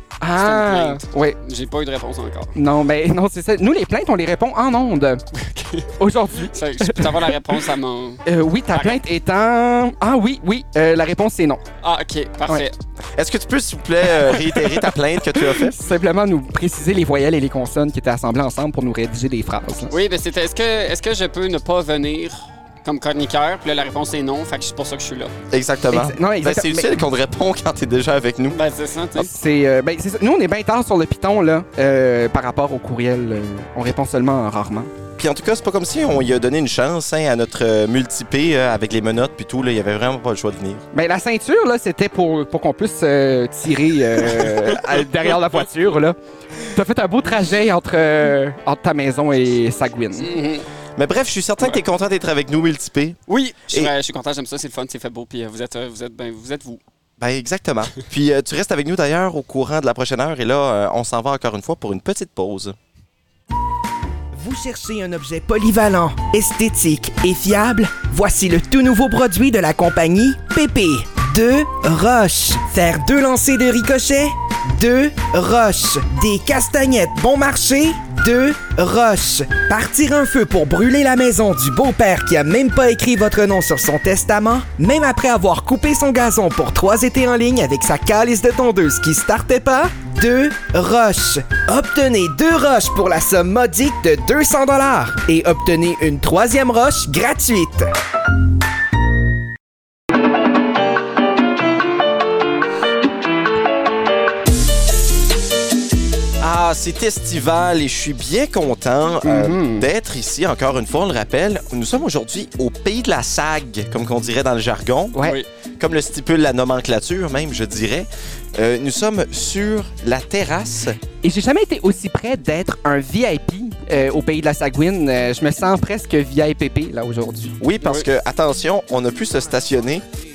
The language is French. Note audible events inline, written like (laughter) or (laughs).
Ah, c'est oui. J'ai pas eu de réponse encore. Non, ben, non, c'est ça. Nous, les plaintes, on les répond en ondes. Aujourd'hui. Ça, je peux avoir la réponse à mon. Euh, oui, ta plainte étant. Ah, oui, oui. euh, la réponse, c'est non. Ah, ok, parfait. Est-ce que tu peux, s'il vous plaît, euh, réitérer ta plainte que tu as faite? Simplement nous préciser les voyelles et les consonnes qui étaient assemblées ensemble pour nous rédiger des phrases. là. Oui, ben c'était. Est-ce que, est-ce que je peux ne pas venir comme chroniqueur? Puis là, la réponse est non, fait que c'est pour ça que je suis là. Exactement. Exa- non, Ben, exactement. c'est Mais- utile qu'on te répond quand t'es déjà avec nous. (laughs) Ben, c'est ça, tu sais. C'est euh, ben, c'est ça. Nous, on est bien tard sur le Python, là, euh, par rapport au courriel. euh, on répond seulement euh, rarement. Puis en tout cas, c'est pas comme si on y a donné une chance hein, à notre euh, multipé euh, avec les menottes puis tout. Là, il y avait vraiment pas le choix de venir. Ben, la ceinture, là, c'était pour, pour qu'on puisse euh, tirer euh, à- derrière la voiture, là. T'as fait un beau trajet entre, euh, entre ta maison et Sagouine. Mhm. Mais bref, je suis certain que t'es content d'être avec nous, multipé. Oui, je suis, Et- euh, je suis content, j'aime ça, c'est le fun, c'est fait beau, puis euh, vous êtes, euh, vous êtes, ben, vous êtes vous. Ben (laughs) exactement. puis euh, tu restes avec nous d'ailleurs au courant de la prochaine heure et là, euh, on s'en va encore une fois pour une petite pause. Vous cherchez un objet polyvalent, esthétique et fiable? Voici le tout nouveau produit de la compagnie PP. Deux roches. Faire deux lancers de ricochet? Deux roches. Des castagnettes bon marché? Deux roches. Partir un feu pour brûler la maison du beau-père qui a même pas écrit votre nom sur son testament? Même après avoir coupé son gazon pour trois étés en ligne avec sa calice de tondeuse qui startait pas? Deux roches. Obtenez deux roches pour la somme modique de 200 dollars et obtenez une troisième roche gratuite. Ah, c'est estival et je suis bien content euh, Mhm. d'être ici. Encore une fois, on le rappelle, nous sommes aujourd'hui au pays de la SAG, comme qu'on dirait dans le jargon. Ouais. Oui. comme le stipule la nomenclature même, je dirais. Euh, nous sommes sur la terrasse. Et j'ai jamais été aussi près d'être un VIP euh, au pays de la Sagouine. Euh, je me sens presque VIPP, là, aujourd'hui. Oui, parce Oui. que, attention, on a pu se stationner